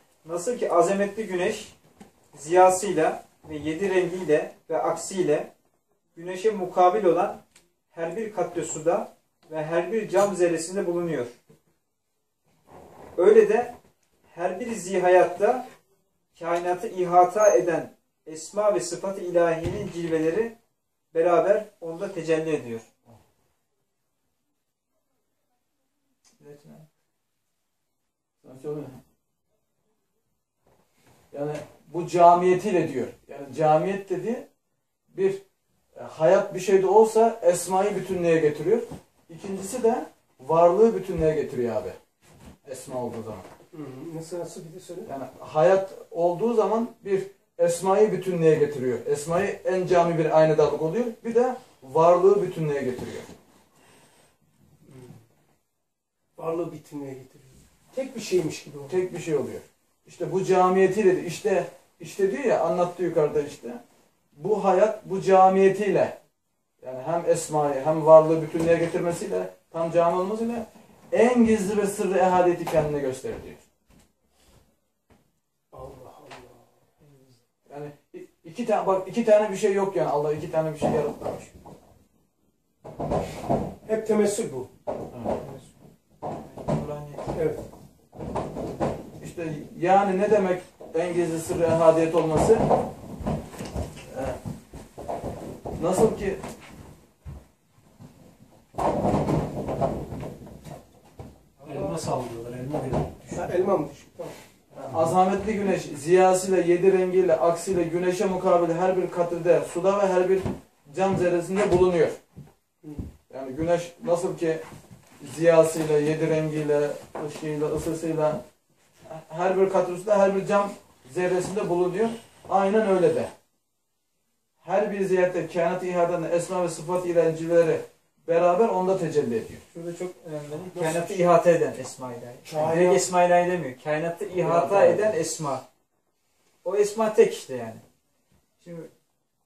nasıl ki azametli güneş ziyasıyla ve yedi rengiyle ve aksiyle güneşe mukabil olan her bir katle suda ve her bir cam zerresinde bulunuyor. Öyle de her bir zihayatta kainatı ihata eden esma ve sıfat-ı ilahiyenin cilveleri beraber onda tecelli ediyor. Söyleyeyim. Yani bu camiyetiyle diyor. Yani camiyet dedi bir e, hayat bir şeyde olsa esmayı bütünlüğe getiriyor. İkincisi de varlığı bütünlüğe getiriyor abi. Esma olduğu zaman. Nasıl nasıl bir de söyle. Yani hayat olduğu zaman bir esmayı bütünlüğe getiriyor. Esmayı en cami bir aynedarlık oluyor. Bir de varlığı bütünlüğe getiriyor. Varlığı bitimine getiriyor. Tek bir şeymiş gibi oluyor. Tek bir şey oluyor. İşte bu camiyetiyle işte işte diyor ya anlattı yukarıda işte. Bu hayat bu camiyetiyle yani hem esmayı hem varlığı bütünlüğe getirmesiyle tam cami olmasıyla en gizli ve sırrı ehadiyeti kendine gösterir diyor. Allah Allah. Yani iki tane bak iki tane bir şey yok yani Allah iki tane bir şey yaratmamış. Hep temessül bu. Nuraniyet. Evet. İşte yani ne demek en gizli sırrı ehadiyet olması? Ee, Nasıl ki Elma sallıyorlar. Elma. Ha, elma mı düşük? Azametli güneş ziyasıyla, yedi rengiyle, aksiyle güneşe mukabil her bir katrede, suda ve her bir cam zerresinde bulunuyor. Yani güneş nasıl ki ziyasıyla, yedi rengiyle, ışığıyla, ısısıyla her bir katrede, her bir cam zerresinde bulunuyor. Aynen öyle de. Her bir ziyette kainat-ı ihadenin esma ve sıfat ile cilveleri beraber onda tecelli ediyor. Şurada çok önemli. Kainatı ihata eden esma ilahi. Direkt esma ilahi demiyor. Kainatı ihata İhata eden esma. O esma tek işte yani. Şimdi